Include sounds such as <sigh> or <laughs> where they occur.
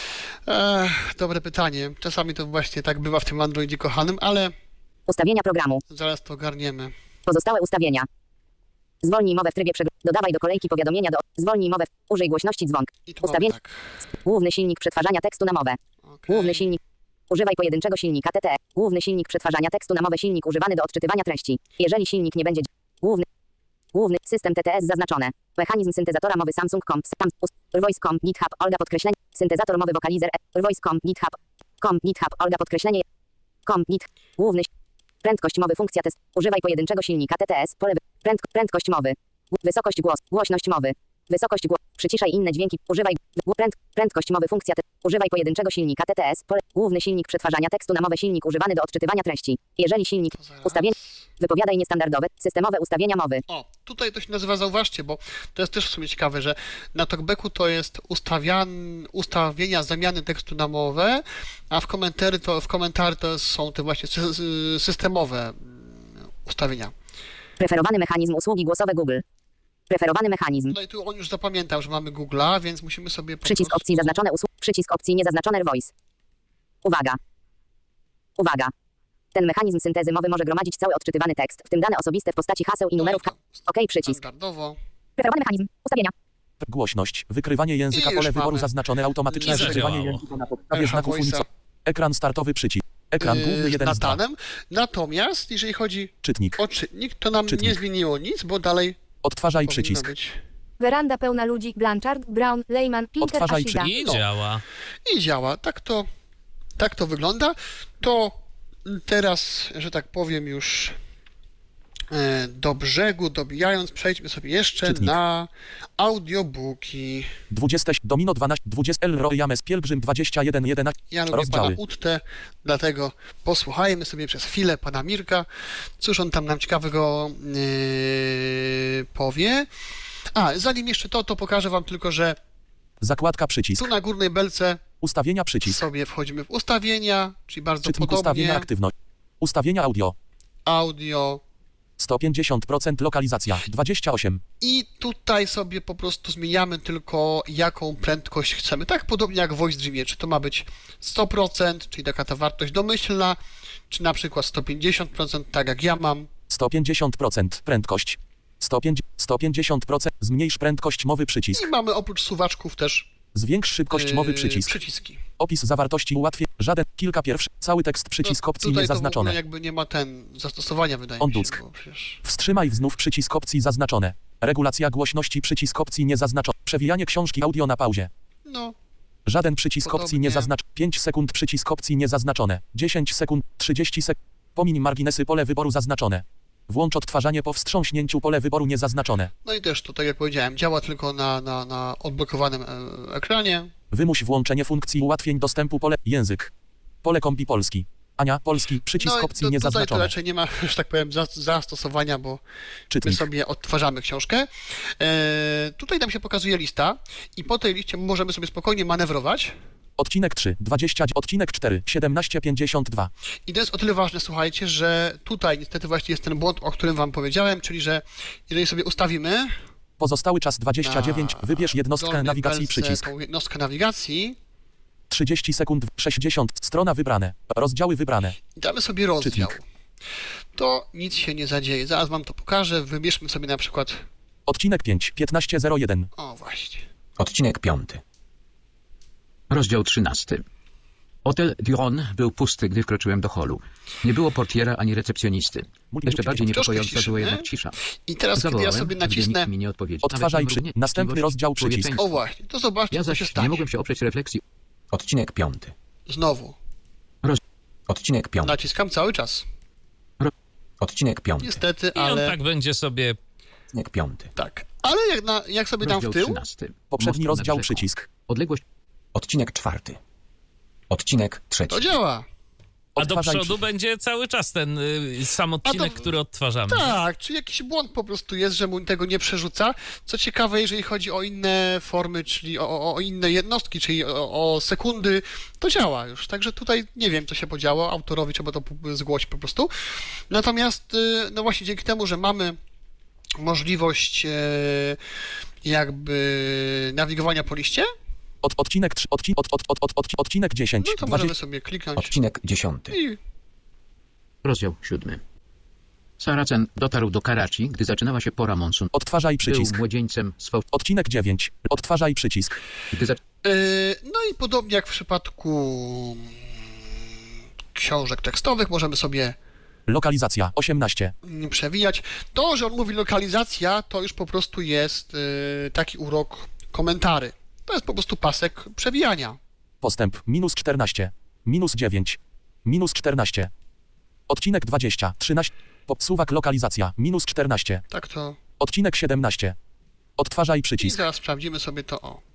Ech, dobre pytanie. Czasami to właśnie tak bywa w tym Androidzie kochanym, ale Ustawienia programu. zaraz to ogarniemy. Pozostałe ustawienia. Zwolnij mowę w trybie przegl... Dodawaj do kolejki powiadomienia do... Zwolnij mowę. w- Użyj głośności dzwonk. Ustawienie. tak. Główny silnik przetwarzania tekstu na mowę. okej. Główny silnik. Używaj pojedynczego silnika TTE. Główny silnik przetwarzania tekstu na mowę. Silnik używany do odczytywania treści. Jeżeli silnik nie będzie... Główny. Główny system TTS zaznaczone. Mechanizm syntezatora mowy Samsung.com. Sam, ust- Voice.com. GitHub. Olga podkreślenie. Syntezator mowy wokalizer. e, Voice.com. GitHub. Com. GitHub. Olga podkreślenie. Com. Git. Główny. Prędkość mowy. Funkcja test. Używaj pojedynczego silnika TTS. Pole. Prędkość mowy. Wysokość głos. Głośność mowy. Wysokość głos. Przyciszaj inne dźwięki. Używaj. Pręd, prędkość mowy. Funkcja te. Używaj pojedynczego silnika TTS. Pole. Główny silnik przetwarzania tekstu na mowę. Silnik używany do odczytywania treści. Jeżeli silnik. Ustawienie. Wypowiadaj niestandardowe. Systemowe ustawienia mowy. O, tutaj to się nazywa, zauważcie, bo to jest też w sumie ciekawe, że na talkbacku to jest ustawian, ustawienia zamiany tekstu na mowę, a w komentary to, w komentary to są te właśnie sy- sy- systemowe mm, ustawienia. Preferowany mechanizm usługi głosowe Google. Preferowany mechanizm. No i tu on już zapamiętał, że mamy Google'a, więc musimy sobie po Przycisk prostu... opcji zaznaczone usług. Przycisk opcji niezaznaczone voice. Uwaga. Uwaga. Ten mechanizm syntezy mowy może gromadzić cały odczytywany tekst, w tym dane osobiste w postaci haseł i No numerów. OK przycisk. Standardowo. Preferowany mechanizm. Ustawienia. Głośność. Wykrywanie języka. Pole wyboru mamy. zaznaczone. Automatyczne wykrywanie języka na podstawie znaków. Ekran startowy przycisk. Ekran Yy, główny z 1 z 2. Natanem. Natomiast jeżeli chodzi Czytnik. o czytnik, to nam Czytnik. nie zmieniło nic, bo dalej Odtwarzaj przycisk. być. Weranda pełna ludzi. Blanchard, Brown, Lehman, Pinker, Odtwarzaj Ashida. I No. działa. i działa. Tak to, tak to wygląda. To teraz, że tak powiem, już do brzegu dobijając, przejdźmy sobie jeszcze Czytnik. na audiobooki. 20 Domino 12 20 El Roy James Pielgrzym 21 11 Ja lubię Rozdziały. pana Uttę, dlatego posłuchajmy sobie przez chwilę pana Mirka, cóż on tam nam ciekawego yy, powie. A, zanim jeszcze to, to pokażę wam tylko, że Zakładka przycisk. tu na górnej belce Ustawienia przycisk. sobie wchodzimy w ustawienia, czyli bardzo Czytnik ustawienia podobnie, aktywność. Ustawienia audio. audio, 150% lokalizacja. 28. I tutaj sobie po prostu zmieniamy tylko jaką prędkość chcemy. Tak podobnie jak w Voice Dreamie, czy to ma być 100%, czyli taka ta wartość domyślna, czy na przykład 150%, tak jak ja mam. 150% prędkość. 150 150% zmniejsz prędkość mowy przycisk. I mamy oprócz suwaczków też Zwiększ szybkość mowy yy, przycisk. przyciski. Opis zawartości ułatwię. Żaden. Kilka pierwszy. Cały tekst przycisk No, opcji niezaznaczone. jakby nie ma ten zastosowania wydaje On mi się. przecież... Wstrzymaj znów przycisk opcji zaznaczone. Regulacja głośności przycisk opcji niezaznaczone. Przewijanie książki audio na pauzie. No, Żaden przycisk opcji nie Podobnie. zaznacz. 5 sekund przycisk opcji niezaznaczone. 10 sekund, 30 sekund. Pomiń marginesy pole wyboru zaznaczone. Włącz odtwarzanie po wstrząśnięciu pole wyboru niezaznaczone. no i też to, tak jak powiedziałem, działa tylko na, na, na odblokowanym e, ekranie. Wymuś włączenie funkcji ułatwień dostępu pole język. Pole kombi polski. Ania, polski, przycisk No opcji to, tutaj to niezaznaczone. raczej nie ma, <laughs> że tak powiem, za- zastosowania, bo my Czytnik. sobie odtwarzamy książkę. E, tutaj nam się pokazuje lista i po tej liście możemy sobie spokojnie manewrować. Odcinek 3, 20, odcinek 4, 1752. I to jest o tyle ważne, słuchajcie, że tutaj niestety właśnie jest ten błąd, o którym wam powiedziałem, czyli że jeżeli sobie ustawimy Pozostały czas 29, na wybierz jednostkę nawigacji przycisk. jednostkę nawigacji 30 sekund, 60, strona wybrane, rozdziały wybrane. i damy sobie rozdział, Czytnik. to nic się nie zadzieje. Zaraz wam to pokażę. Wybierzmy sobie na przykład, Odcinek 5, 1501. o właśnie, Odcinek 5. Rozdział 13. Hotel Duron był pusty, gdy wkroczyłem do holu. Nie było portiera ani recepcjonisty. Jeszcze bardziej niepokojąca była jednak cisza. I teraz, kiedy ja Zawołałem, sobie nacisnę, mi nie odpowiedział. Odtwarzaj przy- następny rozdział przycisk. o właśnie, to zobaczcie, Ja co się stanie. nie mogłem się oprzeć refleksji. Odcinek 5. Znowu, Odcinek 5. naciskam cały czas. Odcinek 5. Niestety, I on ale tak będzie sobie Odcinek 5. tak. Ale jak, na, jak sobie Rozdział w tył, 13. Poprzedni Most rozdział przycisk. Odległość. Odcinek 4. Odcinek 3. to działa. A do przodu będzie cały czas ten y, sam odcinek, to- który odtwarzamy. Tak, czy jakiś błąd po prostu jest, że mu tego nie przerzuca. Co ciekawe, jeżeli chodzi o inne formy, czyli o, o, inne jednostki, czyli o, o sekundy, to działa już. Także tutaj nie wiem, co się podziało. Autorowi trzeba to zgłosić po prostu. Natomiast, y, no właśnie dzięki temu, że mamy możliwość e, jakby nawigowania po liście, Od, odcinek 3, odci, od, od, od, od, od, odcinek 10, no to 20, możemy sobie kliknąć Odcinek 10. i Rozdział 7. Saracen dotarł do Karachi, gdy zaczynała się pora monsun. odtwarzaj przycisk. Był młodzieńcem fał... Odcinek 9, odtwarzaj przycisk. Gdy za... Yy, No i podobnie jak w przypadku książek tekstowych, możemy sobie Lokalizacja 18. mm, przewijać. To, że on mówi lokalizacja, to już po prostu jest yy, taki urok komentary. To jest po prostu pasek przewijania. Postęp minus 14. Minus 9. Minus 14. Odcinek 20. 13. Popsuwak lokalizacja minus 14. Tak to. Odcinek 17. Odtwarzaj I przycisk. zaraz sprawdzimy sobie to. O.